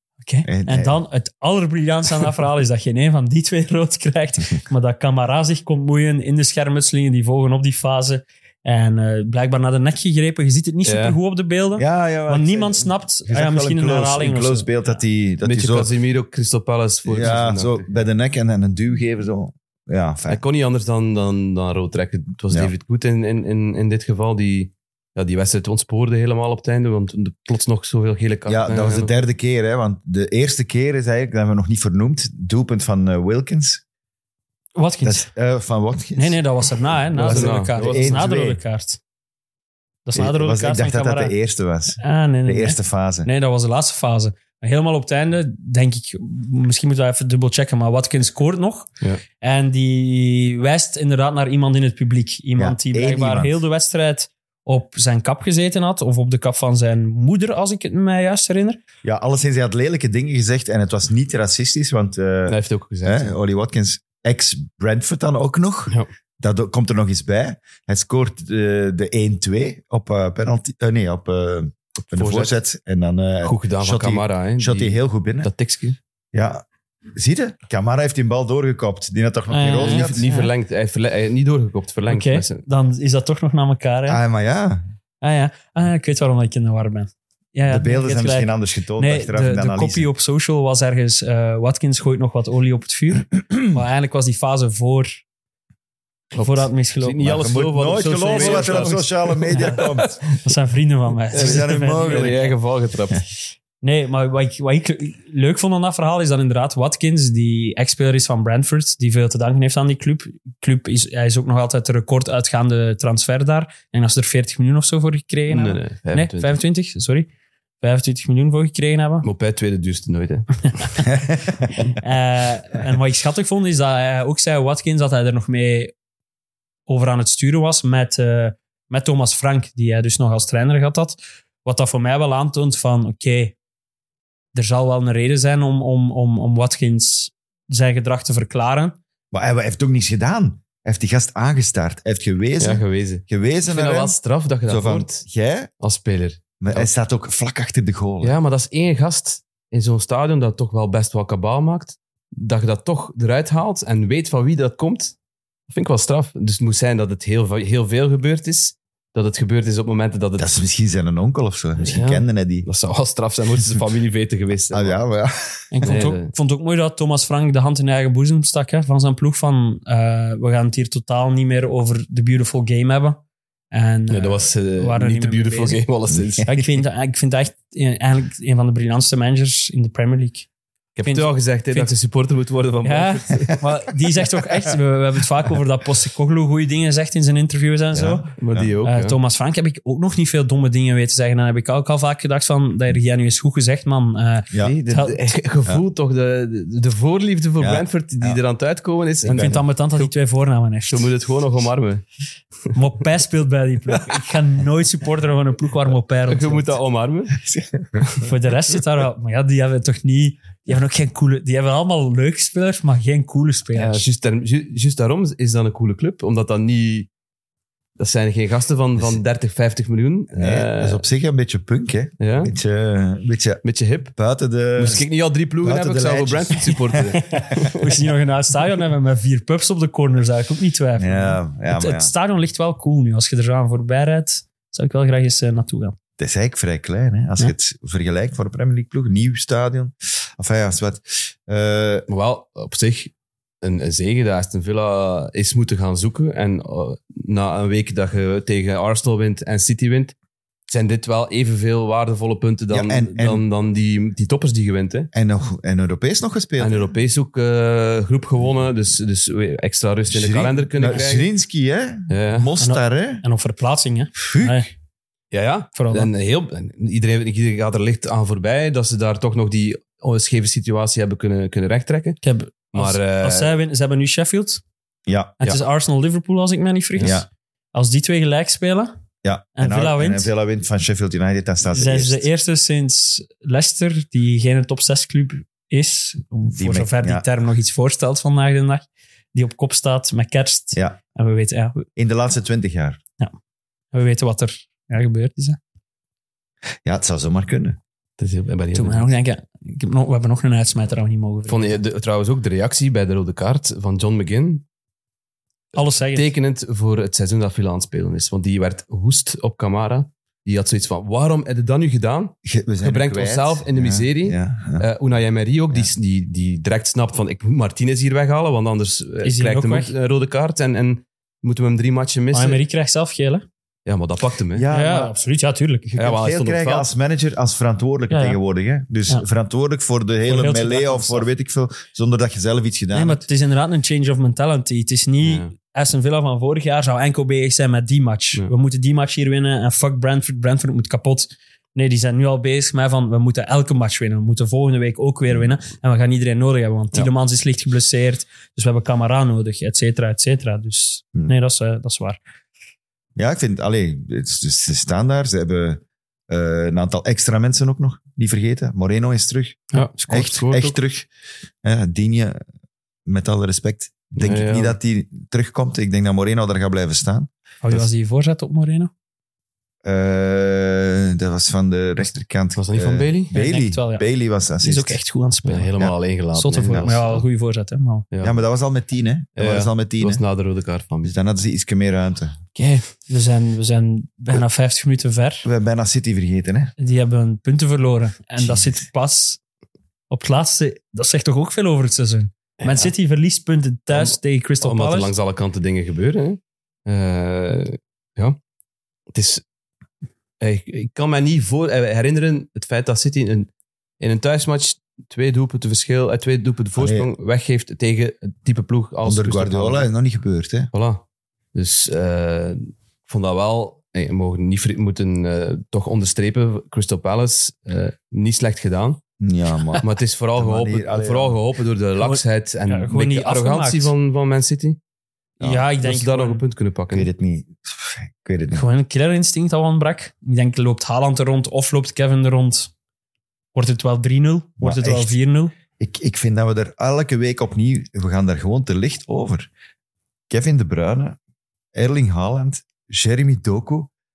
Oké. En- En dan, het allerbriljantste aan dat verhaal is dat geen een van die twee rood krijgt, maar dat Camara zich komt moeien in de schermutselingen die volgen op die fase. En eh, blijkbaar naar de nek gegrepen. Je ziet het niet Ja. supergoed op de beelden, Ja, ja, want ik- niemand je snapt... zag Ah ja, wel misschien een, close- herhaling Een of close zo. beeld dat hij dat Een beetje die zo, Casemiro, Crystal Palace. Voor ja, seizoen zo achter. bij de nek en, en een duw geven. Zo. Ja, fijn. Hij kon niet anders dan, dan, dan rood trekken. Het was Ja. David Goed in, in, in, in dit geval. Die, ja, die wedstrijd ontspoorde helemaal op het einde, want de- plots nog zoveel gele Ja, kaarten. dat was de derde keer. Hè, want de eerste keer is eigenlijk, dat hebben we nog niet vernoemd, doelpunt van eh, Wilkins. Watkins. Dat is, eh, van Watkins. Nee, nee, dat was erna, hè. Na Dat was de rode erna. kaart. Dat Dat was is na de 1-2. rode kaart. Dat is na de rode Was- kaart Ik dacht van dat dat Camara. de eerste was. Ah, nee, nee, De nee. eerste fase. Nee, dat was de laatste fase. Maar helemaal op het einde, denk ik, misschien moeten we even dubbelchecken, maar Watkins scoort nog. Ja. En die wijst inderdaad naar iemand in het publiek. Iemand Ja, die één blijkbaar iemand. heel de wedstrijd op zijn kap gezeten had, of op de kap van zijn moeder, als ik het mij juist herinner. Ja, alleszins, hij had lelijke dingen gezegd en het was niet racistisch, want eh, Hij heeft ook gezegd. hè, Ollie Watkins, ex-Brentford dan ook nog. Ja. Dat o- komt er nog eens bij. Hij scoort eh, de 1-2 op eh, penalty... eh, nee, op, eh, op een voorzet. voorzet. En dan eh Goed gedaan van shot die- Camara. hè. shot hij Die- heel goed binnen. Dat tikje. Ja. Zie je? Camara heeft die bal doorgekopt. Die had toch nog Ah, geen ja, rood ja. gehad? Dus Niet, niet verlengd. Hij heeft verle- hij heeft niet doorgekopt, verlengd. Oké, Met zijn- dan is dat toch nog naar elkaar. Hè? Ah, Ah, maar ja. ja. ah ja, ik weet waarom ik in de war ben. Ja, ja, De nee, je beelden hebt zijn gelijk. misschien anders getoond Nee, achteraf in de, de de analyse. kopie op social was ergens... eh, Watkins gooit nog wat olie op het vuur. maar eigenlijk was die fase voor... Voordat het misgelopen Niet Maar alles je moet geloven wat op nooit social geloven media wat er op staat. sociale media komt. Dat zijn vrienden van mij. Ze zijn Mijn- mogelijk. in je eigen val getrapt. Nee, maar wat ik, wat ik leuk vond aan dat verhaal is dat inderdaad Watkins, die ex-speler is van Brentford, die veel te danken heeft aan die club. club is, hij is ook nog altijd de recorduitgaande transfer daar. Ik denk dat ze er 40 miljoen of zo voor gekregen Nee, nee, hebben. 25. Nee, 25, sorry. 25 miljoen voor gekregen hebben. Maar bij het tweede duurste nooit. Hè. Eh, en wat ik schattig vond, is dat hij ook zei, Watkins, dat hij er nog mee over aan het sturen was met, eh, met Thomas Frank, die hij dus nog als trainer gehad had. Wat dat voor mij wel aantoont van, oké, er zal wel een reden zijn om, om, om, om Watkins zijn gedrag te verklaren. Maar hij heeft ook niets gedaan. heeft die gast aangestaard. Hij heeft gewezen, Ja, gewezen. Ik gewezen vind naar dat hem. wel straf dat je Zo dat van, hoort jij? als speler. Maar hij staat ook vlak achter de goal. hè. Ja, maar dat is één gast in zo'n stadion dat toch wel best wel kabaal maakt. Dat je dat toch eruit haalt en weet van wie dat komt, dat vind ik wel straf. Dus het moet zijn dat het heel, ve- heel veel gebeurd is. Dat het gebeurd is op momenten dat het... Dat is misschien zijn onkel of zo. Misschien Ja. kende hij die. dat zou wel straf zijn, moesten ze familie weten geweest zijn. Ah, ja, maar ja. En ik vond, Nee, ook, nee. ik vond ook mooi dat Thomas Frank de hand in eigen boezem stak hè, van zijn ploeg. Van, eh, we gaan het hier totaal niet meer over de beautiful game hebben. En, Nee, eh, dat was eh, waren er niet niet de mee beautiful bezig. game, alleszins. ja, ik, vind, ik vind echt eh, eigenlijk een van de briljantste managers in de Premier League. Ik heb Vind- het al gezegd, hè, vind- dat je supporter moet worden van Ja, maar die zegt ook echt... We, we hebben het vaak over dat Postecoglou goede dingen zegt in zijn interviews en zo. Maar die ook, Eh, ja. Thomas Frank heb ik ook nog niet veel domme dingen weten zeggen. Dan heb ik ook al vaak gedacht van... Dat jij nu eens goed gezegd, man. Eh, Ja. Nee, de, de- gevoel toch, de, de- de voorliefde voor Ja. Brentford die Ja. er aan het uitkomen is. ik vind het ambetant dat hij twee voornamen heeft. Zo moet het gewoon nog omarmen. Mopé speelt bij die ploeg. Ik ga nooit supporter van een ploeg waar Mopé Je rond moet dat omarmen. Voor de rest zit daar wel... Maar ja, die hebben toch niet... Die hebben ook geen coole... Die hebben allemaal leuke spelers, maar geen coole Ja, spelers. Eh, juist, daar- ju- juist daarom is dat een coole club. Omdat dat niet... Dat zijn geen gasten van, van 30, 50 miljoen. Nee, Eh, dat is op zich een beetje punk, hè. Een ja, beetje, een beetje beetje hip. buiten de... Moest ik niet al drie ploegen buiten hebben, de ik zou wel lijntjes. Brentford supporteren. Moest je nog een oud stadion hebben met vier pubs op de corner, zou ik ook niet twijfelen. Ja, ja, het, maar ja. het stadion ligt wel cool nu. Als je er aan voorbij rijdt, zou ik wel graag eens eh, naartoe gaan. Het is eigenlijk vrij klein, hè. Als Ja. je het vergelijkt voor de Premier League ploeg, nieuw stadion. Enfin, ja, zwart. Eh, maar wel, op zich, een, een zegen dat Aston Villa is moeten gaan zoeken. En eh, na een week dat je tegen Arsenal wint en City wint, zijn dit wel evenveel waardevolle punten dan, Ja, en- en- dan, dan die, die toppers die je wint. Hè? en, nog, en Europees nog gespeeld. En Europees ook eh, groep gewonnen, dus, dus weer extra rust in de Schrin- kalender kunnen Nou, krijgen. Zrinski, hè. Ja. Mostar, hè. En op verplaatsing, hè? Fuck. Nee, Ja, ja. vooral dat. En heel, en iedereen, iedereen gaat er licht aan voorbij dat ze daar toch nog die scheve situatie hebben kunnen, kunnen rechttrekken. Ik heb, Maar als, eh, als zij winnen, ze hebben nu Sheffield. Ja. En het is Arsenal-Liverpool, als ik me niet vergis. Ja. Als die twee gelijk spelen, ja. En Villa wint? En Villa wint van Sheffield United, dan staat ze zijn ze eerst. de eerste sinds Leicester, die geen top 6 club is, voor met- zover die ja. term nog iets voorstelt vandaag de dag, die op kop staat met kerst. Ja. En we weten, ja, we, In de laatste twintig jaar. we weten wat er ja, gebeurd is. Hè. Ja, het zou zomaar kunnen. het is heel- ik ben heel Toen we nog denken, ik heb nog, we hebben nog een uitsmijter dat we niet mogen Ik vond je de- trouwens ook de reactie bij de rode kaart van John McGinn Alles zeggen. tekenend voor het seizoen dat Villa aan het spelen is. Want die werd woest op Camara. Die had zoiets van, waarom heb je dat nu gedaan? Je, we zijn Je brengt kwijt. onszelf in de Ja, miserie. Ja, ja. Eh Unai Emery ook, die, die, die direct snapt van, ik moet Martinez hier weghalen, want anders eh, hij krijgt ook hem ook weg? een rode kaart en, en moeten we hem drie matchen maar missen. Emery krijgt zelf geel, hè? Ja, maar dat pakt hem. Hè. Ja, Ja, maar- absoluut. Ja, tuurlijk. Je Ja, kunt maar hij veel stond op het krijgen veld. als manager, als verantwoordelijke Ja, ja. tegenwoordig. Hè? Dus Ja. verantwoordelijk voor de hele heel het melee gedrag of van voor weet ik veel, zonder dat je zelf iets gedaan Nee, maar het is inderdaad een change of mentality. Het is niet... Ja. Aston Villa van vorig jaar zou enkel bezig zijn met die match. Ja. We moeten die match hier winnen en fuck Brentford. Brentford moet kapot. Nee, die zijn nu al bezig met van we moeten elke match winnen. We moeten volgende week ook weer winnen. En we gaan iedereen nodig hebben, want Ja. Tielemans is licht geblesseerd. Dus we hebben Camara nodig, et cetera, et cetera. Dus Hmm. nee, dat is, eh, dat is waar. hebt. Ja, ik vind, allee, het is- dus ze staan daar. Ze hebben eh, een aantal extra mensen ook nog, niet vergeten. Moreno is terug. Ja, echt echt terug. Ja, Digne, met alle respect, denk Ja, ik ja. niet dat hij terugkomt. Ik denk dat Moreno daar gaat blijven staan. Wie was die voorzet op Moreno? Eh, dat was van de rechterkant. Was dat niet van Eh, Bailey? Ik denk Bailey, het wel, ja. Bailey was Die is assist. ook echt goed aan het Ja, spelen. helemaal Ja. alleen gelaten. Zotte hè. voorzet. Maar Dat ja, was- wel een goede voorzet. Hè? Maar... ja. Ja, maar dat was al met tien, hè? Dat Ja. was al met tien. dat was hè. na de rode kaart van Dus dan hadden ze iets meer ruimte. Oké, we, zijn, we zijn bijna 50 minuten ver. We hebben bijna City vergeten, hè? die hebben punten verloren. En dat zit pas op het laatste. Dat zegt toch ook veel over het seizoen. Man City verliest punten thuis Om- tegen Crystal Omdat er Palace. langs alle kanten dingen gebeuren. Hè. Eh, ja. Het is... eh, Ik, ik kan mij niet voor, eh, herinneren het feit dat City in een, in een thuismatch twee doelpunten verschil, eh, twee doelpunten voorsprong weggeeft tegen het type ploeg als Onder Crystal Guardiola is Palace. het nog niet gebeurd, hè? Voilà. Dus eh, ik vond dat wel... eh, We mogen niet, ver- moeten eh, toch onderstrepen, Crystal Palace, eh, niet slecht gedaan. Ja, maar... Maar het is vooral, De manier, geholpen, allee, vooral ja. geholpen door de laksheid en ja, een gewoon beetje niet arrogantie afgemaakt. van, van Man City. Ja, ik denk dat ze dus daar nog gewoon, een punt kunnen ik weet pakken. het niet. Pff, Ik weet het niet. gewoon een killer instinct dat ontbrak. Ik denk, loopt Haaland er rond of loopt Kevin er rond? Wordt het wel 3-0? Wordt Maar het echt. wel 4-0? Ik, ik vind dat we er elke week opnieuw... We gaan daar gewoon te licht over. Kevin De Bruyne, Erling Haaland, Jeremy Doku,